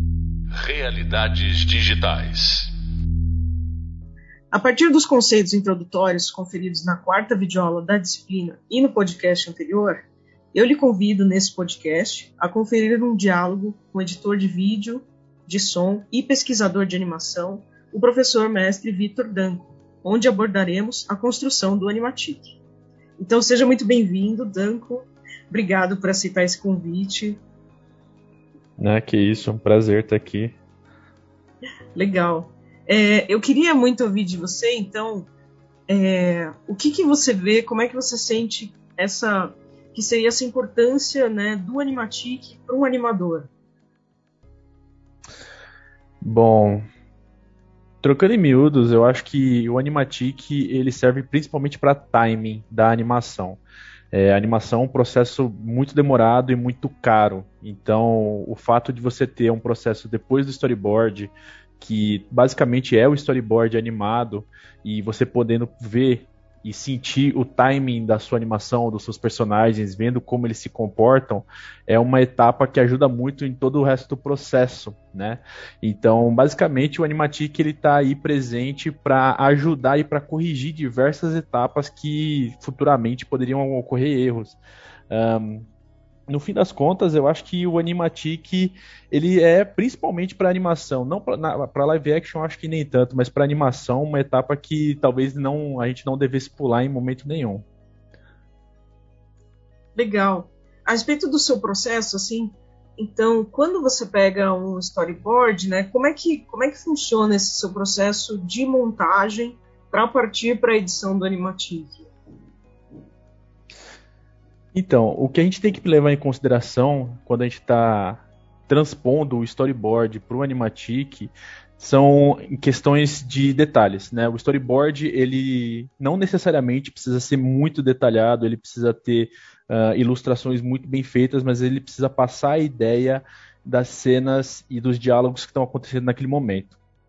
Realidades digitais. A partir dos conceitos introdutórios conferidos na quarta videoaula da disciplina e no podcast anterior, eu lhe convido nesse podcast a conferir um diálogo com o editor de vídeo, de som e pesquisador de animação, o professor mestre Vitor Danco, onde abordaremos a construção do Animatic. Então seja muito bem-vindo, Danco. Obrigado por aceitar esse convite. Ah, que isso, é um prazer estar aqui. Legal. É, eu queria muito ouvir de você, então, é, o que, que você vê, como é que você sente essa que seria essa importância né, do Animatic para um animador? Bom, trocando em miúdos, eu acho que o Animatic ele serve principalmente para timing da animação. É, animação é um processo muito demorado e muito caro. Então, o fato de você ter um processo depois do storyboard, que basicamente é o storyboard animado, e você podendo ver e sentir o timing da sua animação, dos seus personagens, vendo como eles se comportam, é uma etapa que ajuda muito em todo o resto do processo, né? Então, basicamente, o Animatic ele está aí presente para ajudar e para corrigir diversas etapas que futuramente poderiam ocorrer erros. Um, no fim das contas, eu acho que o Animatic ele é principalmente para animação, não para live action, acho que nem tanto, mas para animação, uma etapa que talvez não a gente não devesse pular em momento nenhum. Legal. A respeito do seu processo, assim, então, quando você pega um storyboard, né, como é que como é que funciona esse seu processo de montagem para partir para a edição do Animatic? Então, o que a gente tem que levar em consideração quando a gente está transpondo o storyboard para o animatic são questões de detalhes, né? O storyboard ele não necessariamente precisa ser muito detalhado, ele precisa ter uh, ilustrações muito bem feitas, mas ele precisa passar a ideia das cenas e dos diálogos que estão acontecendo naquele momento.